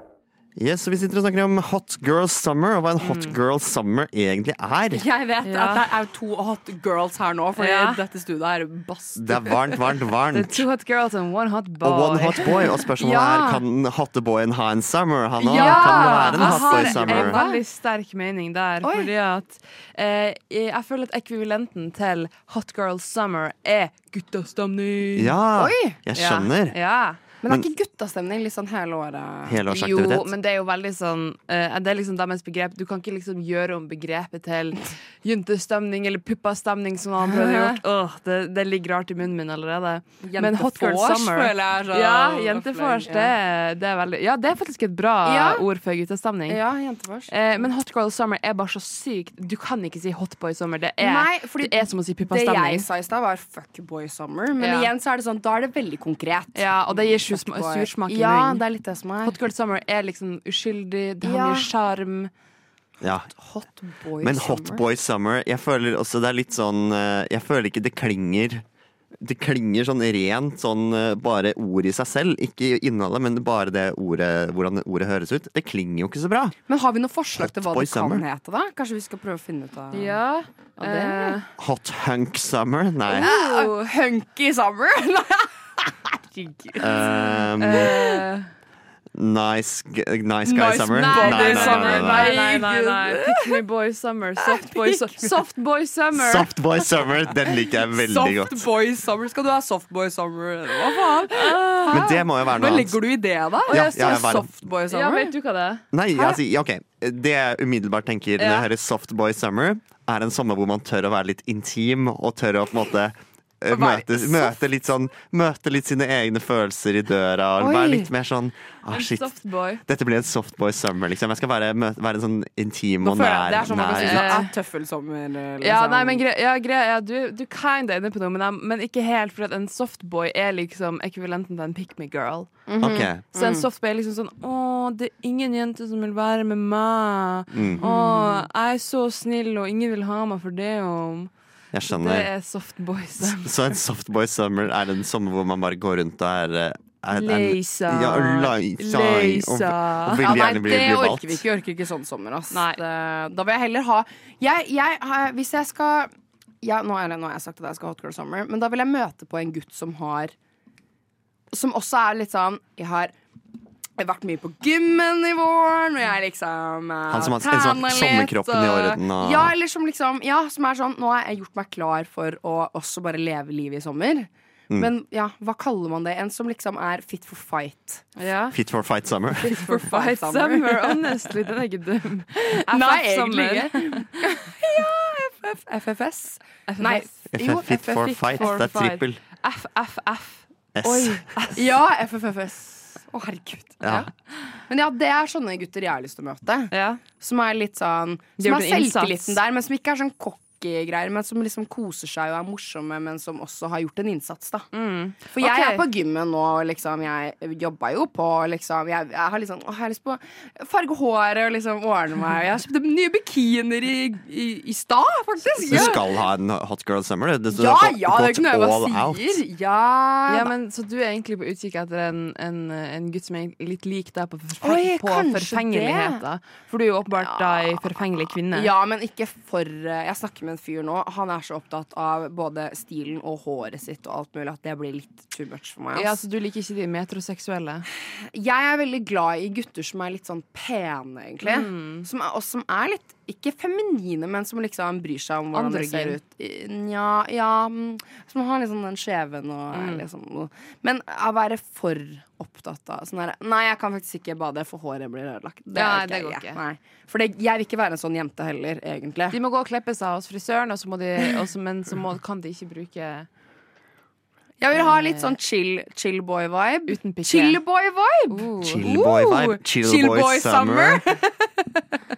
Yes, så Vi sitter og snakker om hot girl summer, og hva en hot girl summer egentlig er. Jeg vet Mm. Ja. at det er to hot girls her nå, fordi Ja. dette studioet er bass. Det er varmt, varmt, Det er varmt. two hot girls and one hot boy. Og one hot boy, og spørsmålet Ja. er kan hotte boyen ha en summer? Han òg Ja. kan være en Jeg hot boy har en summer. veldig sterk mening der. Oi. Fordi at eh, jeg føler at ekvivalenten til Hot Girl Summer er guttastemning. Ja, Oi. jeg skjønner. Ja, ja. Men det er ikke guttastemning litt sånn hele året? Helårsaktivitet. Jo, men det er jo veldig sånn eh, Det er liksom deres begrep. Du kan ikke liksom gjøre om begrepet til juntestemning eller puppastemning, som han prøvde å gjøre. Åh, det, det ligger rart i munnen min allerede. Men Hot Girl Jentefors, Summer føler jeg er så- Ja, jentefors. Det, det er veldig Ja, det er faktisk et bra Ja. ord for guttastemning. Ja, jentefors. Eh, men Hot Girl Summer er bare så sykt. Du kan ikke si Hot Boy Summer. Det er, Nei, fordi det er som å si Det jeg puppastemning. sa i stad, var fuckboy summer. Ja. Men igjen så er det sånn, da er det veldig konkret. Ja, og det gir sursma- Fuckboy. sursmak i Ja, munnen. det er litt det som er. Hot Girl Summer er liksom uskyldig. Det har Ja. mye sjarm. Ja. Hot boy Men Hot Boy Summer Jeg føler også det er litt sånn eh, Jeg føler ikke det klinger Det klinger sånn rent Sånn eh, bare ord i seg selv Ikke innholdet, men bare det ordet Hvordan ordet høres ut Det klinger jo ikke så bra Men har vi noen forslag til hva Hotboy det kan Summer. hete, da? Kanskje vi skal prøve å finne ut av Ja. av det? eh, Hot Hunk Summer Nei Ah, hunky summer? um, eh, nice, g- nice Guy Nice Summer Nei, Body nei, nei, Summer. nei, nei, nei, nei, nei. Pick me boy summer. Soft boy, su soft boy nei. summer. Soft Boy Summer Den liker jeg veldig godt Softboy summer? Skal du ha softboy summer? Hva faen? Men det må jo være Hva noe annet legger du i det, da? Ja, ja, jeg bare- softboy Ja, summer? vet du hva det er? Nei, altså, ja, ok Det jeg umiddelbart tenker når jeg hører Soft Boy Summer, er en sommer hvor man tør å være litt intim, og tør å på en måte eh, Møte, møte, litt sånn, møte litt sine egne følelser i døra. Og Oi. være litt mer sånn ah, shit. Soft boy. Dette blir en softboy summer. liksom Jeg skal være, møte, være en sånn intim og Føler jeg- nær. det er sånn man kan si nær. sånn, ah, tøffelsommer. Liksom. sånn- Ja, nei, men gre ja, gre ja, du, du kind er inne på noe, men, jeg, men ikke helt, for at en softboy er liksom ekvivalenten til en pick me girl. Ok. Så en softboy er liksom sånn Å, det er ingen jenter som vil være med meg. Mm, Å, jeg er så snill, og ingen vil ha meg for det om. Jeg Det skjønner. er softboy summer. Så en softboy summer er en sommer hvor man bare går rundt og er eh, er- er- Leisa. Ja, Leisa. Og, og vil gjerne bli, det bli valgt. orker vi ikke. Vi orker ikke sånn sommer, ass. Det, da vil jeg heller ha jeg, jeg, har- Hvis jeg skal ja, nå, er det, nå har jeg sagt at jeg skal ha Hot Girl Summer, men da vil jeg møte på en gutt som har Som også er litt sånn Jeg har vært mye på gymmen i våren, og jeg liksom eh, Han som har- en som har trener sommerkroppen i og- orden og- Ja, eller som liksom Ja, som er sånn Nå har jeg gjort meg klar for å også bare leve livet i sommer. Mm. Men ja, hva kaller man det? En som liksom er fit for fight. Ja. Fit for fight summer. Fit for Fight Summer, honestly. Den er ikke dum. Nei, FF egentlig Summer. ikke. ja, FF, FFS. Nei, jo, FF, fit for FF, fight. for Det er fight. trippel. FFF. S. Oi. Ja, FFFS. Å, herregud. Ja. Men ja, det er sånne gutter jeg har lyst til å møte. Som er litt sånn De Som gjør har en innsats. selvtilliten der, men som ikke er sånn cocky greier, men som liksom koser seg og er morsomme, men som også har gjort en innsats, da. Mm. For jeg Ok. er på gymmen nå, og liksom. Jeg jobba jo på, liksom. Jeg, jeg har liksom Å, jeg har lyst på å farge håret og liksom ordne meg. Jeg kjøpte nye bikinier i, i, i stad, faktisk. Du skal ha en hot girl summer, du. du Ja, har gått- ja, det er ikke noe jeg gått bare all sier. out. Ja, Ja, da. men Så du er egentlig på utkikk etter en, en, en gutt som er litt lik deg på, forfe Oi, på kanskje forfengelighet? det. da For du er jo åpenbart da ei forfengelig kvinne. Ja, men ikke for eh, Jeg snakker med en fyr nå. Han er så opptatt av både stilen og håret sitt og alt mulig at det blir litt too much for meg. Ja, ass. Så du liker ikke de metroseksuelle? Jeg er veldig glad i gutter som er litt sånn pene, egentlig. Mm. Som er, og som er litt ikke feminine, men som liksom bryr seg om hvordan dere ser Androgyn. ut. I- Nja, ja mm, Som har liksom den skjeven og er Mm. liksom Men å være for opptatt av sånn der Nei, jeg kan faktisk ikke bade, for håret blir ødelagt. Ja, orker det jeg går ikke. Nei. For det, jeg vil ikke være en sånn jente heller, egentlig. De må gå og klippe seg hos frisøren, og så må de, og så- men så må, kan de ikke bruke Jeg vil ha litt sånn chill, chill boy-vibe. Uten piké. Chill boy-vibe! Chill boy vibe. Chill, boy, summer.